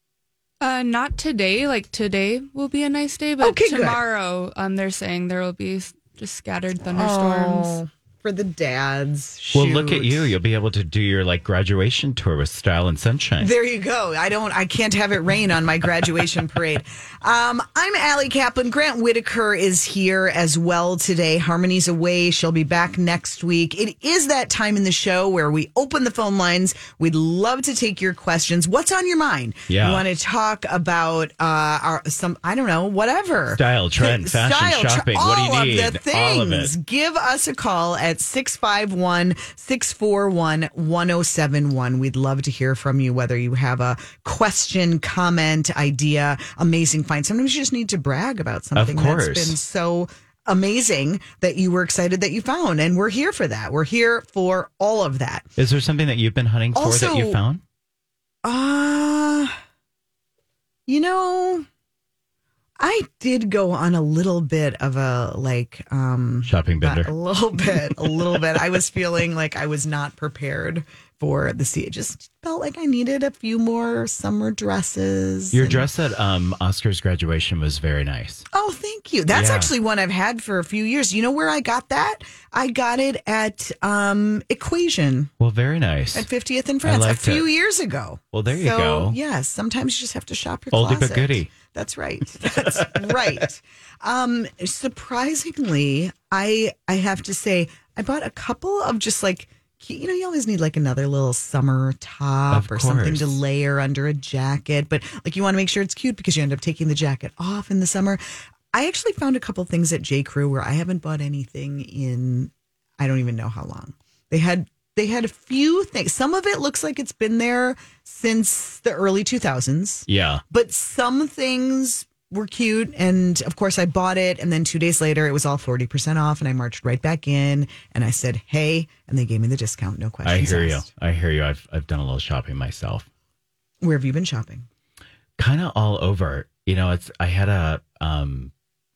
Uh, not today. Like today will be a nice day, but Okay, good. tomorrow, um, they're saying there will be just scattered thunderstorms. Oh, for the dads. Well, look at you. You'll be able to do your like graduation tour with style and sunshine. There you go. I don't. I can't have it rain on my graduation parade. Um, I'm Ali Kaplan. Grant Whitaker is here as well today. Harmony's away. She'll be back next week. It is that time in the show where we open the phone lines. We'd love to take your questions. What's on your mind? Yeah. You want to talk about uh, our some? I don't know. Whatever. Style, trend, fashion, Style, tr- shopping. What do you all need? Of the things. All of it. Give us a call at 651 641 1071. We'd love to hear from you, whether you have a question, comment, idea, amazing find. Sometimes you just need to brag about something that's been so amazing that you were excited that you found. And we're here for that. We're here for all of that. Is there something that you've been hunting for that you found? Uh, you know, I did go on a little bit of a like, um, Shopping bender. a little bit, a little bit. I was feeling like I was not prepared for the sea. It just felt like I needed a few more summer dresses. Your and- dress at um, Oscar's graduation was very nice. Oh, thank you. That's Yeah. actually one I've had for a few years. You know where I got that? I got it at um Equation Well, very nice. at 50th in France a few it. years ago. Well, there you So, go. Yes, sometimes you just have to shop your Oldie but goodie. That's right. That's right. Um, surprisingly, I I have to say I bought a couple of just like you know you always need like another little summer top Of or something to layer under a jacket, but like you want to make sure it's cute because you end up taking the jacket off in the summer. I actually found a couple things at J Crew where I haven't bought anything in I don't even know how long. They had they had a few things. Some of it looks like it's been there since the early 2000s Yeah. but some things were cute and of course i bought it and then two days later it was all 40% off and i marched right back in and i said hey and they gave me the discount no questions. I hear you. I hear you. I've I've done a little shopping myself. where have you been shopping kind of all over. You know, it's I had a um